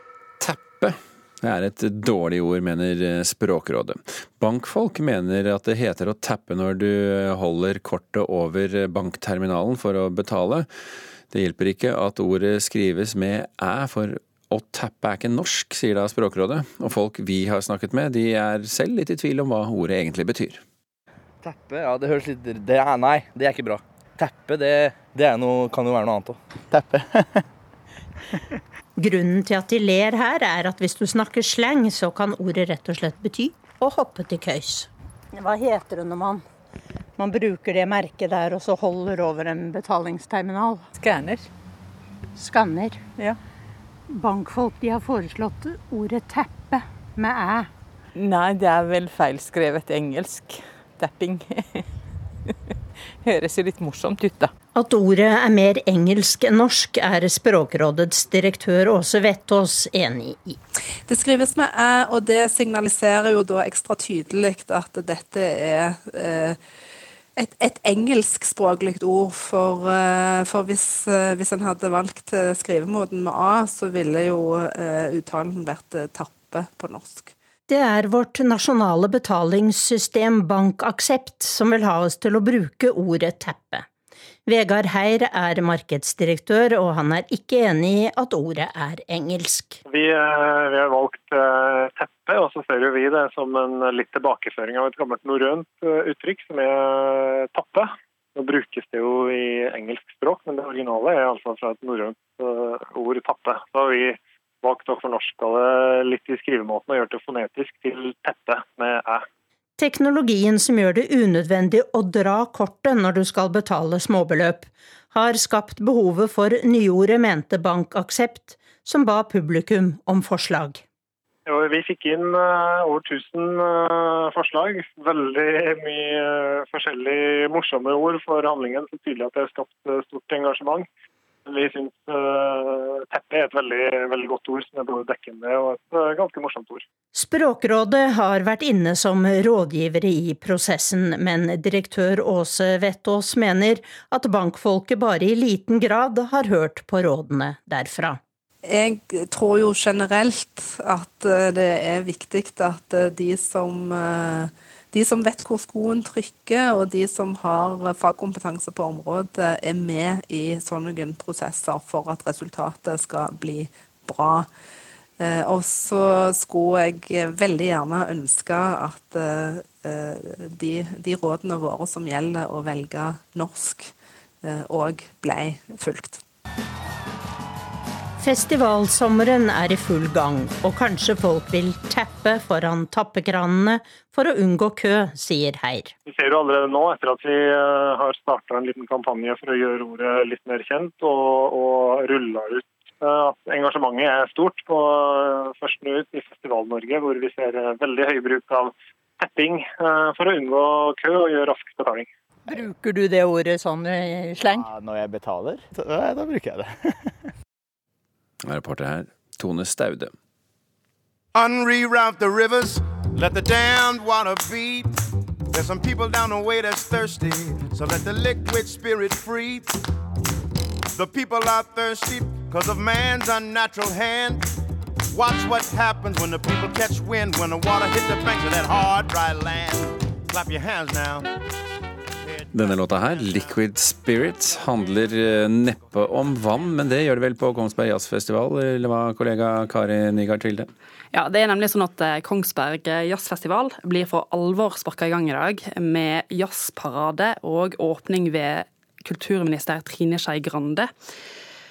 Teppe er et dårlig ord, mener Språkrådet. Bankfolk mener at det heter å tappe når du holder kortet over bankterminalen for å betale. Det hjelper ikke at ordet skrives med æ, for å tappe er ikke norsk, sier da Språkrådet. Og folk vi har snakket med, de er selv litt i tvil om hva ordet egentlig betyr. Teppe, ja det høres litt det er, Nei, det er ikke bra. Teppe, det, det noe, kan jo være noe annet òg. Teppe. Grunnen til at de ler her, er at hvis du snakker slang, så kan ordet rett og slett bety å hoppe til køys. Hva heter det når man, man bruker det merket der og så holder over en betalingsterminal? Skanner. Skanner. Ja. Bankfolk de har foreslått ordet teppe med æ. Nei, det er vel feilskrevet engelsk tapping. Høres jo litt morsomt ut, da. At ordet er mer engelsk enn norsk, er Språkrådets direktør Åse Vettås enig i. Det skrives med æ, og det signaliserer jo da ekstra tydelig at dette er eh, et, et engelskspråklig ord. For, eh, for hvis, eh, hvis en hadde valgt skrivemåten med a, så ville jo uttalen vært tappe på norsk. Det er vårt nasjonale betalingssystem BankAksept som vil ha oss til å bruke ordet teppe. Vegard Heir er markedsdirektør, og han er ikke enig i at ordet er engelsk. Vi, eh, vi har valgt uh, teppe, og så ser vi det som en litt tilbakeføring av et gammelt norrønt uh, uttrykk, som er tappe. Nå brukes det jo i engelsk språk, men det originale er altså fra et norrønt ord tappe. Så har vi valgt å fornorske det litt i skrivemåten og gjøre det fonetisk til teppe med æ. Teknologien som gjør det unødvendig å dra kortet når du skal betale småbeløp, har skapt behovet for nyordet, mente BankAksept, som ba publikum om forslag. vi fikk inn uh, over 1000 uh, forslag. Veldig mye uh, forskjellige morsomme ord for handlingen. Så tydelig at det har skapt stort engasjement. Vi syns uh, teppe er et veldig, veldig, godt ord, som er både dekkende og et uh, ganske morsomt ord. Språkrådet har vært inne som rådgivere i prosessen, men direktør Åse Vettås mener at bankfolket bare i liten grad har hørt på rådene derfra. Jeg tror jo generelt at eh, det er viktig at de som uh, de som vet hvor skoen trykker, og de som har fagkompetanse på området, er med i sånne prosesser for at resultatet skal bli bra. Eh, og så skulle jeg veldig gjerne ønske at eh, de, de rådene våre som gjelder å velge norsk, òg eh, ble fulgt. Festivalsommeren er i full gang, og kanskje folk vil tappe foran tappekranene for å unngå kø, sier Heir. Vi ser jo allerede nå, etter at vi eh, har starta en liten kampanje for å gjøre ordet litt mer kjent, og, og rulla ut eh, at engasjementet er stort på førsten Først nå ut i Festival-Norge, hvor vi ser veldig høy bruk av tapping for å unngå kø og gjøre rask betaling. Bruker du det ordet sånn i sleng? Ja, når jeg betaler, da, da bruker jeg det. Er reporter her, Tone Staude. Unreroute the rivers, let the damned water beat. There's some people down the way that's thirsty, so let the liquid spirit free. The people are thirsty because of man's unnatural hand. Watch what happens when the people catch wind, when the water hits the banks of that hard, dry land. Clap your hands now. Denne låta her, 'Liquid Spirit', handler eh, neppe om vann, men det gjør det vel på Kongsberg Jazzfestival, eller hva kollega Kari Nygaard Tvilde? Ja, det er nemlig sånn at eh, Kongsberg Jazzfestival blir for alvor sparka i gang i dag, med jazzparade og åpning ved kulturminister Trine Skei Grande.